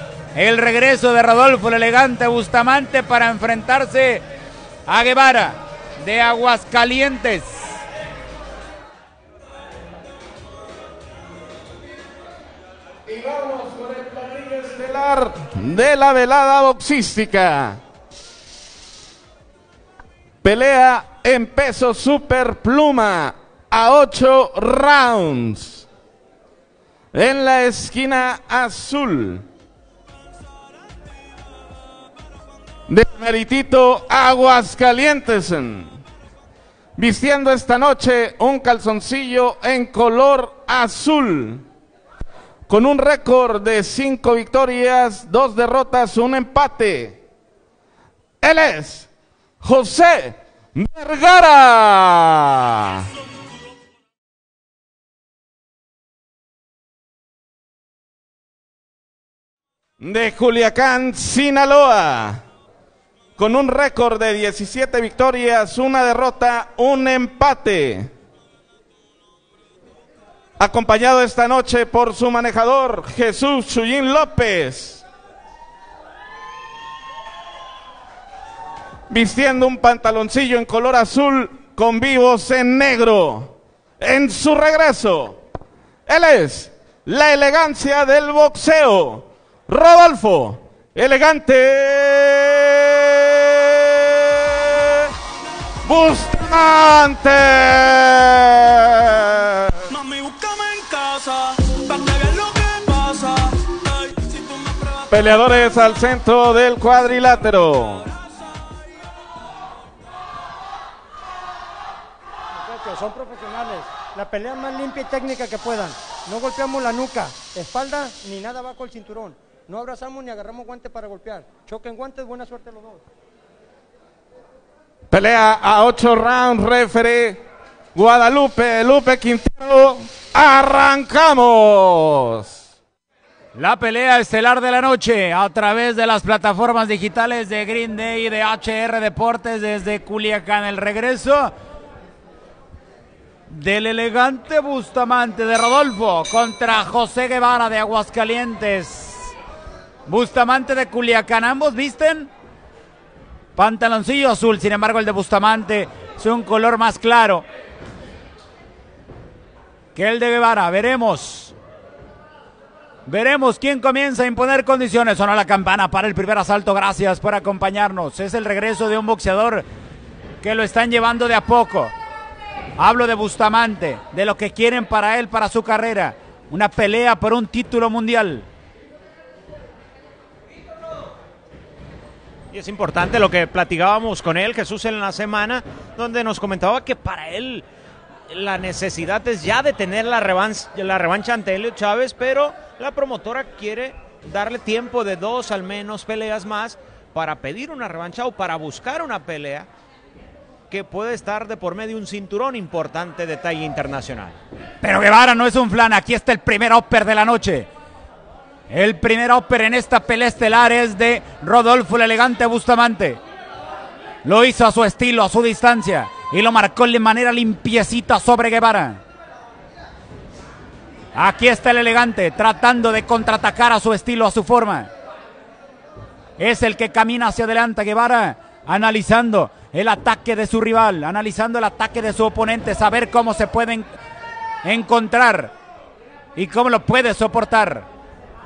el regreso de Rodolfo el elegante Bustamante para enfrentarse a Guevara de Aguascalientes. Y vamos con el planillo estelar de la velada boxística. Pelea en peso super pluma a 8 rounds. En la esquina azul. De Meritito Aguascalientes. Vistiendo esta noche un calzoncillo en color azul. Con un récord de 5 victorias, 2 derrotas, un empate. Él es José Vergara. De Culiacán, Sinaloa. Con un récord de 17 victorias, una derrota, un empate. Acompañado esta noche por su manejador, Jesús Chuyín López. vistiendo un pantaloncillo en color azul con vivos en negro. En su regreso, él es la elegancia del boxeo. Rodolfo, elegante. Bustamante. Mami, búscame en casa. Peleadores al centro del cuadrilátero. Son profesionales. La pelea más limpia y técnica que puedan. No golpeamos la nuca, espalda, ni nada bajo el cinturón. No abrazamos ni agarramos guantes para golpear. Choquen guantes, buena suerte a los dos. Pelea a ocho rounds, referee Guadalupe, Lupe Quintero. ¡Arrancamos! La pelea estelar de la noche a través de las plataformas digitales de Green Day y de HR Deportes desde Culiacán. El regreso del elegante Bustamante de Rodolfo contra José Guevara de Aguascalientes. Bustamante de Culiacán, ambos visten pantaloncillo azul, sin embargo el de Bustamante es un color más claro que el de Guevara. Veremos. Veremos quién comienza a imponer condiciones. Sonó la campana para el primer asalto. Gracias por acompañarnos. Es el regreso de un boxeador que lo están llevando de a poco. Hablo de Bustamante, de lo que quieren para él, para su carrera. Una pelea por un título mundial. Y es importante lo que platicábamos con él, Jesús, en la semana, donde nos comentaba que para él la necesidad es ya de tener la revancha, la revancha ante Helio Chávez, pero la promotora quiere darle tiempo de dos al menos peleas más para pedir una revancha o para buscar una pelea que puede estar de por medio un cinturón importante de talla internacional. Pero Guevara no es un flan. Aquí está el primer upper de la noche. El primer upper en esta pelea estelar es de Rodolfo el elegante Bustamante. Lo hizo a su estilo, a su distancia. Y lo marcó de manera limpiecita sobre Guevara. Aquí está el elegante tratando de contraatacar a su estilo, a su forma. Es el que camina hacia adelante Guevara, analizando el ataque de su rival, analizando el ataque de su oponente, saber cómo se pueden encontrar y cómo lo puede soportar.